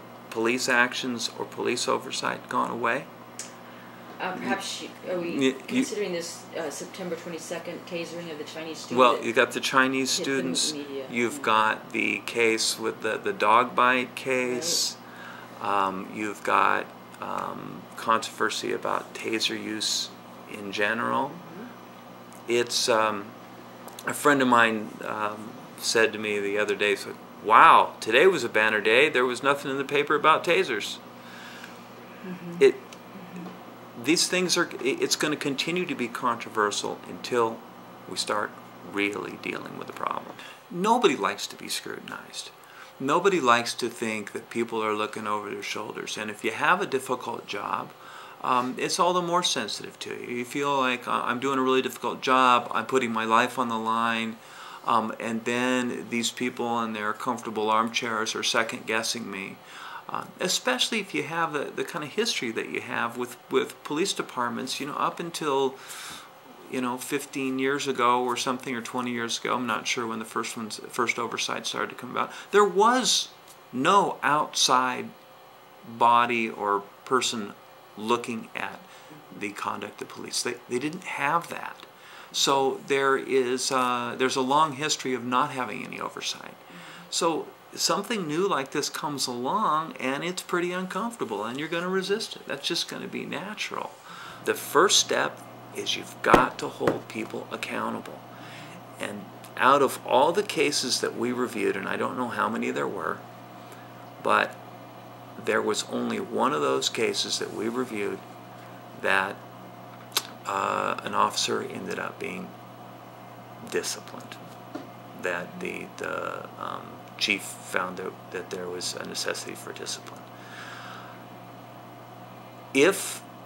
police actions or police oversight gone away? Uh, perhaps you, are we You- you- considering this uh, September 22nd tasering of the Chinese student? Well, that you got the Chinese hit the students. media. You've got the case with the the dog bite case. Um, you've got um, controversy about taser use in general. It's um, a friend of mine um, said to me the other day, "So, wow, today was a banner day. There was nothing in the paper about tasers." It these things are it's going to continue to be controversial until we start really dealing with the problem. Nobody likes to be scrutinized. Nobody likes to think that people are looking over their shoulders. And if you have a difficult job, um, it's all the more sensitive to you. You feel like I'm doing a really difficult job, I'm putting my life on the line, um, and then these people in their comfortable armchairs are second guessing me. Uh, especially if you have the, the kind of history that you have with, with police departments, you know, up until, you know, 15 years ago or something, or 20 years ago, I'm not sure when the first ones, first oversight started to come about, there was no outside body or person looking at the conduct of police. They, they didn't have that. So there is uh, there's a long history of not having any oversight. So something new like this comes along and it's pretty uncomfortable and you're going to resist it. That's just going to be natural. The first step is you've got to hold people accountable. And out of all the cases that we reviewed, and I don't know how many there were, but there was only one of those cases that we reviewed that uh, an officer ended up being disciplined. That the, the um, chief found that, that there was a necessity for discipline. If